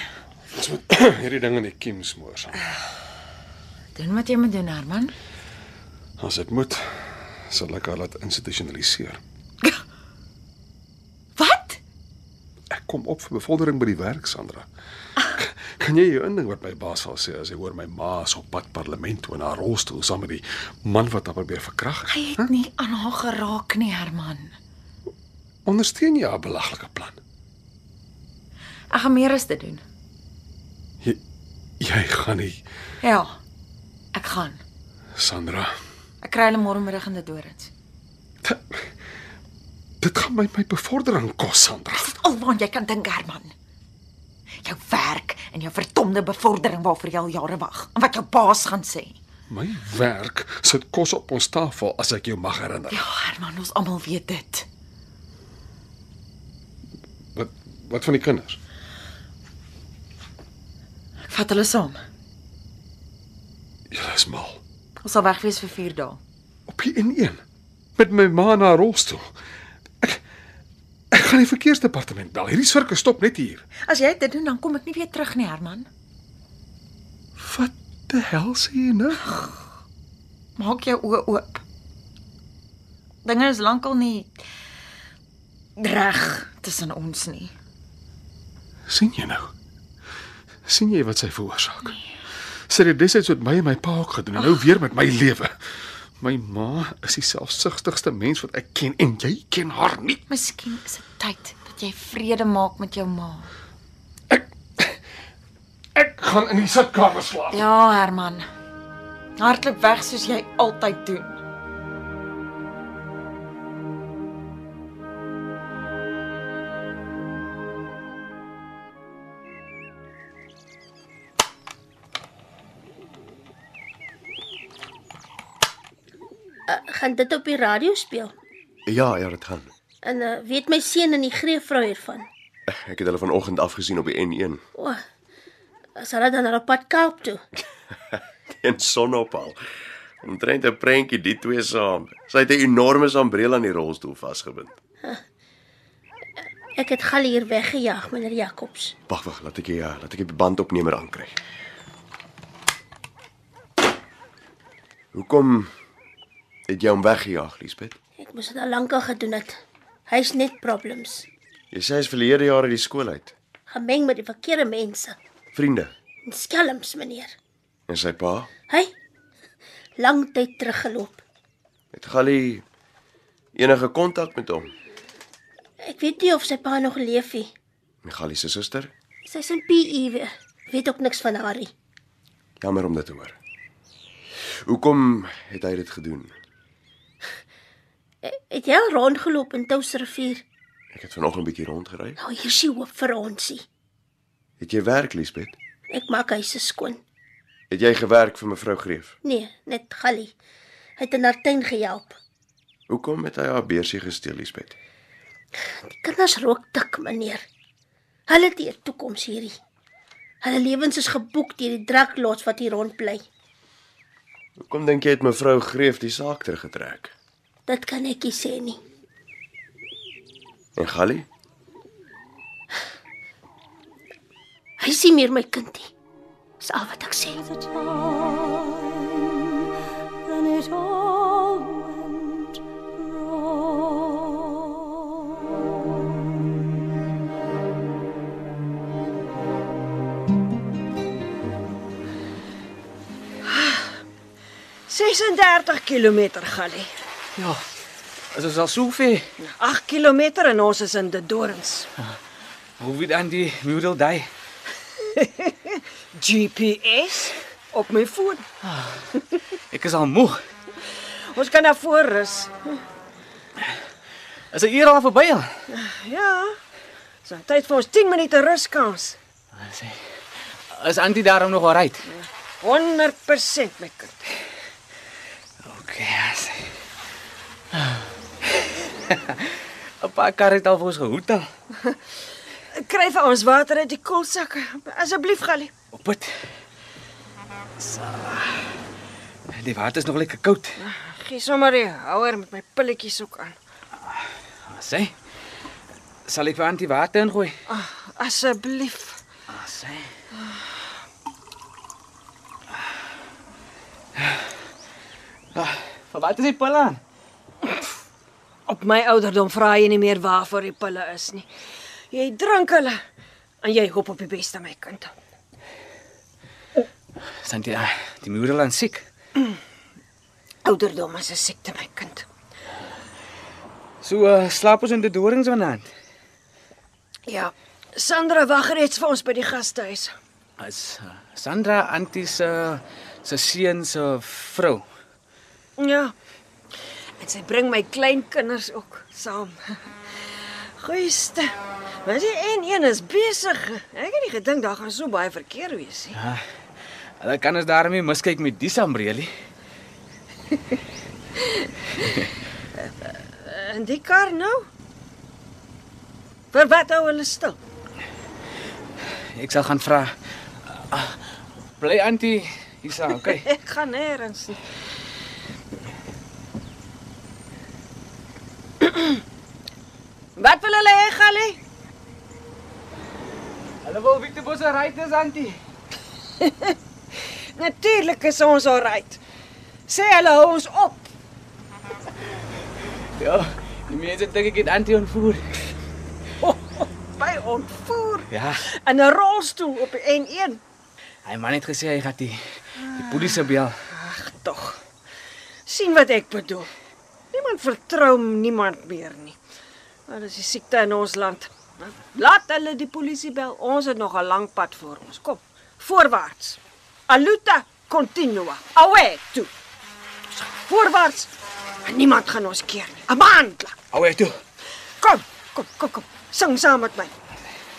Ons moet hierdie ding in die kiem smoor. saam. Doen wat jy moet doen, Herman. As dit moet, sal ek haar laat institusionaliseer. Wat? Ek kom op vir bevordering by die werk, Sandra. Kan jy jou indink wat my baas sal sê as hy hoor my ma is op pad parlement toe in haar rolstoel saam met die man wat haar probeer verkrag? Hy het nie aan haar geraak nie, Herman. Ondersteun jy haar belaglike plan? Ek gaan meer as dit doen. Jy, jy gaan nie, Ja. Ek gaan. Sandra. Ek kry hulle môre middag in die dorings. Dit gaan my my bevordering kos, Sandra. Alwaar jy kan dink, Herman. Jou werk en jou verdomde bevordering waarvoor jy al jare wag en wat jou baas gaan sê. My werk sit kos op ons tafel as ek jou mag herinner. Ja, Herman, ons almal weet dit. Wat wat van die kinders? Ek vat hulle saam. Julle is mal. Ons sal weg wees vir 4 dae. Op die N1 met my ma na haar rolstoel. Ek ek gaan die verkeersdepartement bel. Hierdie sirkus stop net hier. As jy dit doen, dan kom ek nie weer terug nie, Herman. Wat die hel sê jy nou? Maak jou oë oop. Dinge is lankal nie reg tussen ons nie. sien jy nou? sien jy wat sy veroorsaak? Sy het dit destyds met my en my pa ook gedoen en nou weer met my lewe. My ma is die selfsugtigste mens wat ek ken en jy ken haar nie. Miskien is dit tyd dat jy vrede maak met jou ma. Ek gaan in die sitkamer slaap. Ja, Herman. Hardloop weg soos jy altyd doen. Gaan dit op die radio speel? Ja, ja, dit gaan. En uh, weet my seun en die greefvrou hiervan. Ek het hulle vanoggend afgesien op die N1 O. Oh, as hulle dan op pad Kaap toe. teen sonopal. Omtrent 'n prentjie die twee saam. Sy het 'n enorme sambreel aan die rolstoel vasgebind. Ek het Gal hier weggejaag, meneer Jacobs. eh, Wag, wag, laat ek ja, laat ek die bandopnemer aankry. Hoekom het jy hom weggejaag, Liesbeth? Ek moes dit al lank al gedoen het. Hy's net problems. Jy sê hy's verlede jaar uit die skool uit. Gemeng met die verkeerde mense. Vriende En skelms, meneer. en sy pa Hy lang tyd teruggeloop. het Gallie enige kontak met hom. Ek weet nie of sy pa nog leef nie. En Gallie se suster? Sy's in PE weer. Weet ook niks van haar nie. Jammer om dit te hoor. Hoekom het hy dit gedoen? E- Het jy al rondgeloop in Touwsrivier? Ek het vanoggend 'n bietjie rondgery. Nou hier sien hoop vir ons. nie. Het jy werk, Liesbeth? Ek maak huise skoon. Het jy gewerk vir mevrou Greef? Nee, net Gallie. Hy het in haar tuin gehelp. Hoekom het hy haar beursie gesteel, Liesbeth? Die kinders rook dik, meneer. Hulle het nie 'n toekoms hierdie. Hulle lewens is geboek deur die draklots wat hier rond bly. Hoekom dink jy het mevrou Greef die saak teruggetrek? Dit kan ek nie sê nie. En Gallie? Hy sien meer my kindie. Dis al wat ek sê. Then it all went wrong. "36 km galie. Ja. Dit is al soveel. 8 km en ons is in die dorings. Hoe wie dan die Moodle Day? GPS op my foon. Ek is al moeg. Ons kan daar voor rus. Is 'n uur al verby al? Ja. So tyd vir ons 10 minute ruskans. Is Antie daarom nog al right? 100% my kind. Okay, as. 'n Paar karre het al vir ons gehoed al. Kry vir ons water uit die koelsak asseblief Gallie. Op dit. So. Die water is nog lekker koud. Gee sommer die houer met my pilletjies ook aan. Sê. Sal ek vir Antie water ingooi? Asseblief. Ah, sê. Ah, vir wat is die pil aan? Op my ouderdom vra jy nie meer waarvoor die pille is nie. Jy drink hulle en jy hoop op die beste my kind. Santi, die moeder aan siek. Ouderdom is 'n siekte my kind. So uh, slaap ons in die dorings vanaand. Ja. Sandra wag reeds vir ons by die gastehuis. As uh, Sandra Antie se se seun se vrou. Ja. En sy bring my kleinkinders ook saam. Goeieste. Maar die een een is besig. Ek het nie gedink daar gaan so baie verkeer wees nie. Ja. Hulle kan ons daarmee miskyk met die Sambreli. En die kar nou? Vir wat hou hulle stil? Ek sal gaan vra. Ah, Bly Antie hier sa, okay? Ek gaan nêrens nie. Wat wil hulle hê, Gallie? Hulle wil Victor Bosse ryters Antie. Natuurlik is ons alright. Sê hulle hou ons op. Ja, die mense dink ek het Antie ontvoer. By ontvoer Ja, in 'n rolstoel op die N1. hy man het gesê hy gaan die die polisie bel. Tog. sien wat ek bedoel. Niemand vertrou niemand meer nie. Maar dis die siekte in ons land. Laat hulle die polisie bel. Ons het nog 'n lang pad voor ons. Kom. Voorwaarts. Aluta continua. Away toe. Ons gaan Voorwaarts. En niemand gaan ons keer nie. Amandla. Ou toe. Kom, kom, kom, kom. Sing saam met my.